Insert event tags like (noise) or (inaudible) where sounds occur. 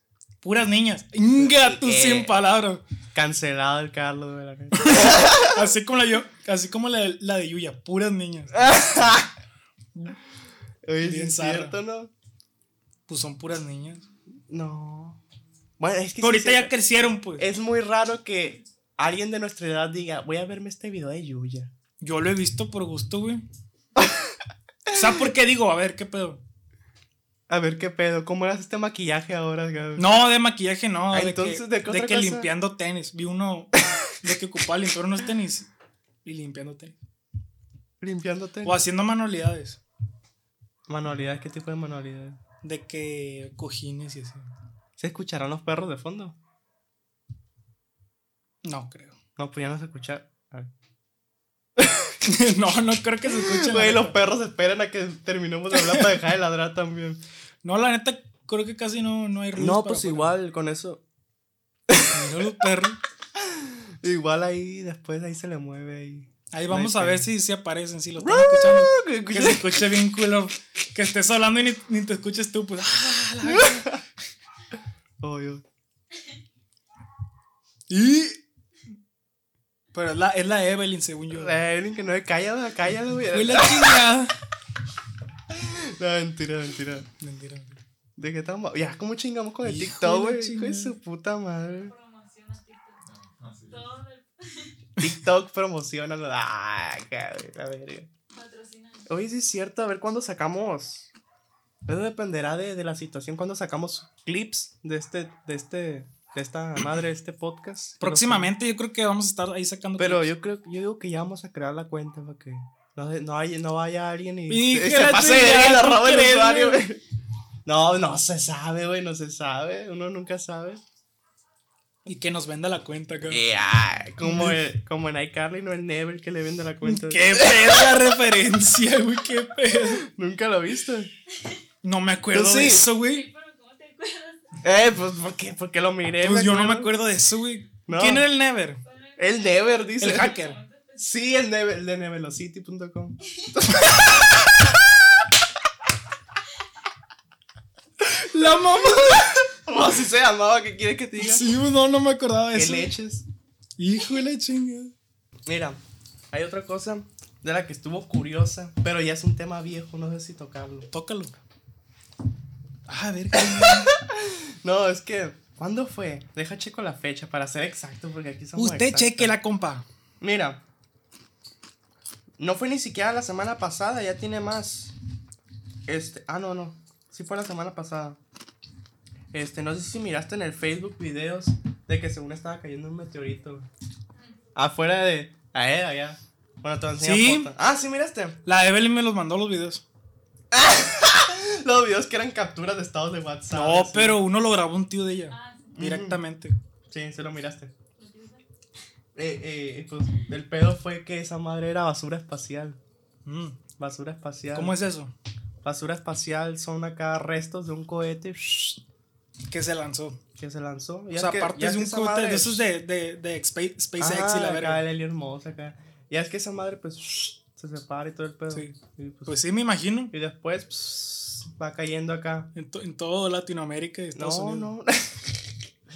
Puras niñas. Inga, tú Eh. sin palabras. Cancelado el Carlos, güey. la neta. Así como la, yo, así como la, la de Yuya, puras niñas. Oye, sí Bien es zarra. cierto, ¿no? Pues son puras niñas. No. Bueno, es que Pero ahorita sí es ya crecieron, pues. Es muy raro que alguien de nuestra edad diga, voy a verme este video de Yuya. Yo lo he visto por gusto, güey. o sea, porque digo, a ver, ¿qué pedo? A ver qué pedo, ¿cómo eras este maquillaje ahora? Gaby? No, de maquillaje no. Ah, de entonces, que, ¿de qué otra que cosa? limpiando tenis. Vi uno de que ocupaba limpiar unos tenis y limpiando tenis. Limpiándote. O haciendo manualidades. Manualidad, ¿qué tipo de manualidad? De que cojines y así. ¿Se escucharán los perros de fondo? No creo. (laughs) No, pues ya no se escucha. A ver. no, no creo que se escuche. la Güey, los neta. perros esperan a que terminemos de hablar para dejar de ladrar también. No, la neta, creo que casi no, (laughs) no hay ruido. No, pues igual, con eso. los perros. Igual ahí, después ahí se le mueve ahí. Ahí No vamos hay a ver pedo. si, si aparecen, si lo están escuchando. (laughs) Que se ¿Qué- escuche bien culo. Que estés hablando y ni, ni te escuches tú, pues. ¡ah, la verga! Obvio. Y. Pero es la, es la Evelyn, según yo. (laughs) La Evelyn que no, cállala, cállala, güey. Fue la chingada. No, mentira, mentira. Mentira, mentira. ¿De qué estamos? Ya, ¿cómo chingamos con el Hijo TikTok, de güey? Hijo chingada. de su puta madre. Promoción a TikTok. Ah, Así es. Todo el TikTok promociona. lo- Ah, cabrón, la verga. patrocinado. Oye, sí es cierto, a ver cuándo sacamos. Eso dependerá de, de la situación, cuándo sacamos clips de este, de este, de esta madre, de este podcast. Próximamente yo creo que vamos a estar ahí sacando. Pero clips. yo creo, yo digo que ya vamos a crear la cuenta para que no, de- no, haya, no vaya alguien y, Y y que la chingada, verga y le ¿tú robe crees, güey? güey. No, no se sabe, güey, no se sabe, uno nunca sabe. Y que nos venda la cuenta, cabrón. (laughs) Y, ah, como, el- como en iCarly, no el Never que le vende la cuenta. Qué pedo la referencia, güey, qué pedo. ¿Nunca lo viste? No me acuerdo Pues sí. de eso, Sí, güey. pero ¿cómo te acuerdas? Eh, pues, ¿por qué? Porque lo miré. Pues yo no me acuerdo de eso, güey. No. ¿Quién era el Never? El Never, dice. El hacker. Sí, el, neve- el de (laughs) nevelocity.com. La mamá. (laughs) O así se llamaba, ¿qué quieres que te diga? Sí, no, no me acordaba de ¿Qué eso. leches? Hijo de la chingada. Mira, hay otra cosa de la que estuvo curiosa, pero ya es un tema viejo, no sé si tocarlo. Tócalo. Ah, a ver, qué- No, es que, ¿cuándo fue? Deja checo la fecha para ser exacto, porque aquí somos Usted exactos. cheque la compa. Mira, no fue ni siquiera la semana pasada, ya tiene más. Este, ah, no, no. Sí fue la semana pasada. Este, no sé si miraste en el Facebook videos de que según estaba cayendo un meteorito. güey. Afuera de. Ah, eh, allá. Bueno, te voy a enseñar Sí. foto. Ah, sí, miraste. La Evelyn me los mandó los videos. Los videos que eran capturas de estados de WhatsApp. No, así. pero uno lo grabó un tío de ella. Ah, sí. Directamente. Sí, sí lo miraste. ¿Lo utilizas? Eh, eh, pues el pedo fue que esa madre era basura espacial. Mm. Basura espacial. ¿Cómo es eso? Basura espacial son acá restos de un cohete shh, Que se lanzó. que se lanzó. o sea, aparte es de un cohete de esos de, de, de Expa- SpaceX y la verga. el helio hermoso acá. Ya es que esa madre, pues, shh, se separa y todo el pedo. Sí. Y, pues, Pues sí, me imagino. y después pss, va cayendo acá. En, to- en todo Latinoamérica y Estados no, Unidos. no. (laughs)